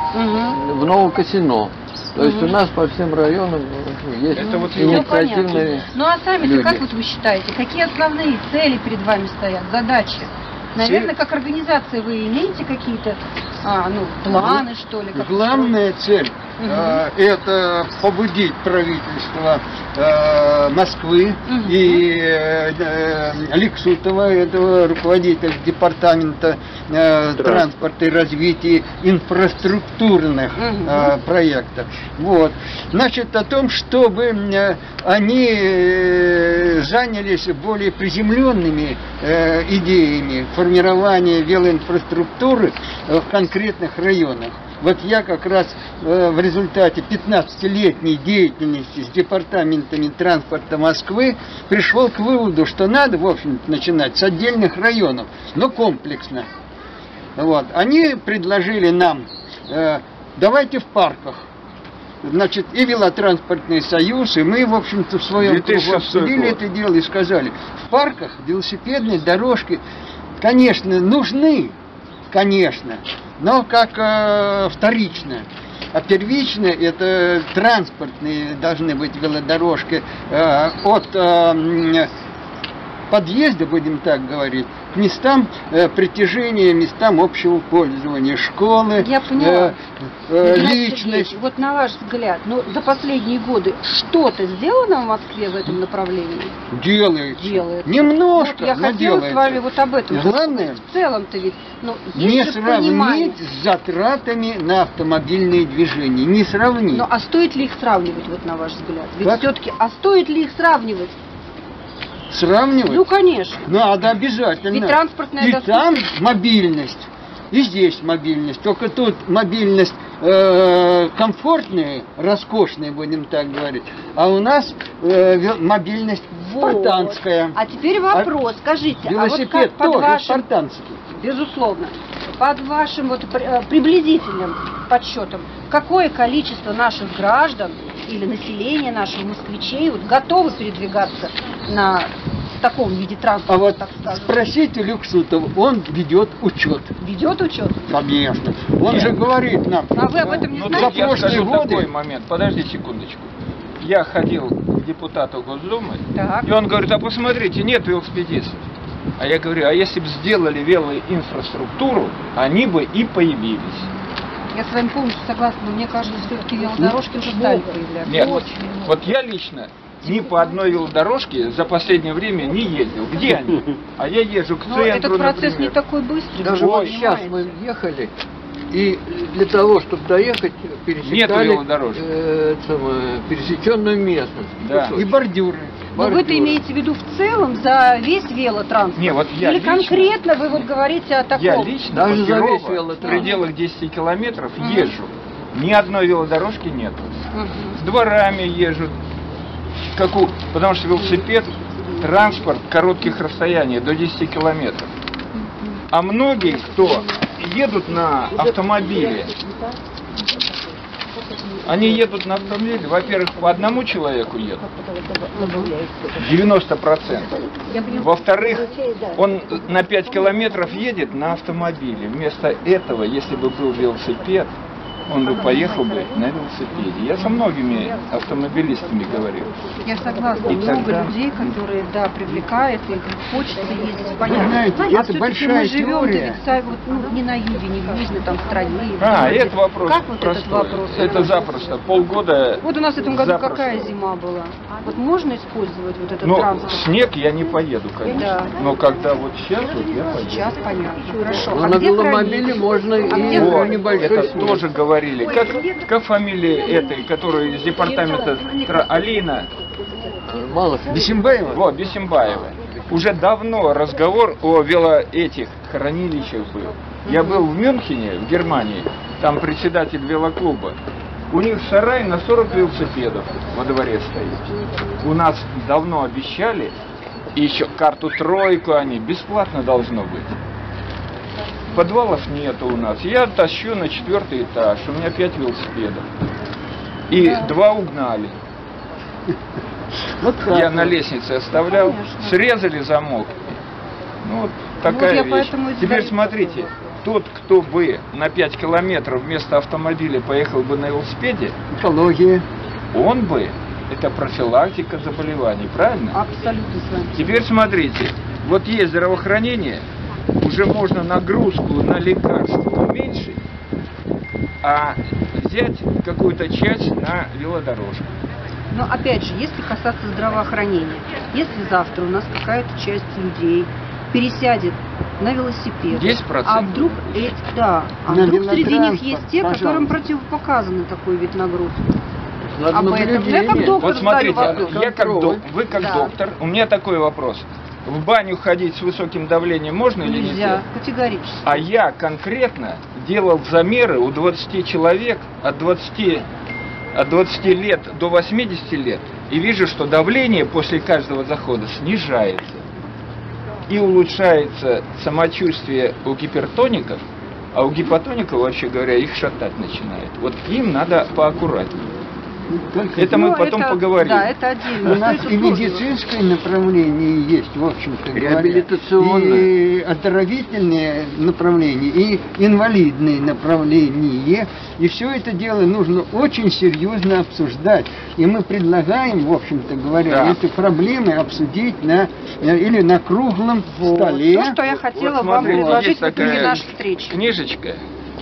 Мгм. в Новокосино. То есть у нас по всем районам ну, есть Это вот Ну, инициативные понятно. Ну, а сами как вот вы считаете, какие основные цели перед вами стоят, задачи? Наверное, как организация вы имеете какие-то а, ну, планы, что ли? Главная цель Э, Это побудить правительство э, Москвы и э, Ликсутова, этого руководителя департамента э, транспорта и развития инфраструктурных э, проектов. Вот. Значит, о том, чтобы э, они э, занялись более приземленными э, идеями формирования велоинфраструктуры в конкретных районах. Вот я как раз э, в результате 15-летней деятельности с департаментами транспорта Москвы пришел к выводу, что надо, в общем начинать с отдельных районов, но комплексно. Вот. Они предложили нам, э, давайте в парках. Значит, и велотранспортный союз, и мы, в общем-то, в своем кругу 2006 обсудили год. это дело и сказали, в парках велосипедные дорожки, конечно, нужны, конечно, но как э, вторично. А первично это транспортные должны быть велодорожки э, от э, м, подъезда, будем так говорить, к местам э, притяжения, местам общего пользования, школы, Я поняла. э, э, личность. Вот на ваш взгляд, ну, за последние годы что-то сделано в Москве в этом направлении? Делается. Делается. Немножко, Вот я хотела делается. с вами вот об этом. Главное, В целом-то ведь, ну, не же понимание. сравнить с затратами на автомобильные движения. Не сравнить. Ну, а стоит ли их сравнивать, вот на ваш взгляд? Ведь все-таки, а стоит ли их сравнивать? Сравнивать Ну, конечно. надо обязательно. Ведь транспортная И доступность- там мобильность. И здесь мобильность. Только тут мобильность э, комфортная, роскошная, будем так говорить. А у нас э, мобильность Вот. спартанская. А теперь вопрос, скажите, а вот Велосипед как под тоже вашим спартанский. Безусловно. Под вашим вот э, приблизительным подсчетом, какое количество наших граждан или населения нашего москвичей вот готовы передвигаться на таком виде транспорта, А вот так скажем? спросите Люксутова, он ведет учет. Ведет учет? Конечно. Он же говорит нам. А вы об этом не Ну, знаете? я прошлые годы- такой момент. Подожди секундочку. Я ходил к депутату Госдумы, Так. и он говорит, а посмотрите, нет велосипедистов. А я говорю, а если бы сделали велоинфраструктуру, они бы и появились. Я с вами полностью согласна, но мне кажется, все-таки велодорожки уже стали появляться. Нет, Очень. вот я лично ни по одной велодорожке за последнее время не ездил. Где они? А я езжу к Но центру, этот процесс не например. такой быстрый. Даже вот сейчас мы ехали, и для того, чтобы доехать, пересекали э, самое, пересеченную местность. Да. И бордюры. Но вы-то бордюры. имеете в виду в целом за весь велотранспорт? Не, вот я Или лично- конкретно вы вот говорите о таком? Я лично Даже за весь Перово в велотранспорт. пределах 10 километров Мгм. езжу. Ни одной велодорожки нет. Мгм. С дворами езжу. Как у... Потому что велосипед транспорт коротких расстояний, до 10 километров. А многие, кто едут на автомобиле, они едут на автомобиле, во-первых, по одному человеку едут, 90%. Во-вторых, он на 5 километров едет на автомобиле. Вместо этого, если бы был велосипед, он бы поехал бы на велосипеде. Я со многими автомобилистами говорил. Я согласна. И Много тогда- людей, которые, да, привлекает, и хочется ездить. Понятно. знаете, а это большая мы живем теория. ведь са- вот, ну, не на юге, не в южной там стране. А, где. это вопрос Как вот простой. этот вопрос? это запросто. Полгода Вот у нас в этом году запросто. какая зима была? Вот можно использовать вот этот Ну, транспорт? снег я не поеду, конечно. Да. Но когда вот сейчас, вот я поеду. Сейчас понятно. Хорошо. Но а на веломобиле хранить? можно А и Вот, небольшой это снег. тоже говорили. Как, как фамилия этой, которая из департамента Тра- Алина, Мало. Бесимбаева? вот, Бесимбаева. Уже давно разговор о вело этих хранилищах был. Я был в Мюнхене, в Германии, там председатель велоклуба. У них сарай на 40 велосипедов во дворе стоит. У нас давно обещали, и еще карту тройку они, бесплатно должно быть. Подвалов нету у нас. Я тащу на четвертый этаж, у меня пять велосипедов. И два угнали. Вот Я вот. на лестнице оставлял, Конечно. срезали замок. Ну вот такая я вещь. Теперь смотрите, тот, кто бы на 5 километров вместо автомобиля поехал бы на велосипеде, Экология. он бы, это профилактика заболеваний, правильно? Абсолютно с вами. Теперь смотрите, вот есть здравоохранение, уже можно нагрузку на лекарства уменьшить, а взять какую-то часть на велодорожку. Но опять же, если касаться здравоохранения, если завтра у нас какая-то часть людей пересядет на велосипед, 10%. а вдруг эти, да, а На вдруг среди них есть те, которым пожалуйста. противопоказан такой вид нагрузки. Об этом. Я как доктор Вот смотрите, я как док- вы как Да. доктор, у меня такой вопрос. В баню ходить с высоким давлением можно или Нельзя, нельзя? категорически. А я конкретно делал замеры у 20 человек от 20, от 20 лет до 80 лет и вижу, что давление после каждого захода снижается. И улучшается самочувствие у гипертоников, а у гипотоников, вообще говоря, их шатать начинает. Вот им надо поаккуратнее. Только Это мы потом это- поговорим. Да, это отдельно. У нас и медицинское направление есть, в общем-то говоря. Реабилитационное. И оздоровительное направление, и инвалидное направление. И все это дело нужно очень серьезно обсуждать. И мы предлагаем, в общем-то говоря, Да. эти проблемы обсудить на, э, или на круглом столе. То, что я хотела Вот вам смотрите, предложить есть в итоге такая нашей встречи. Книжечка,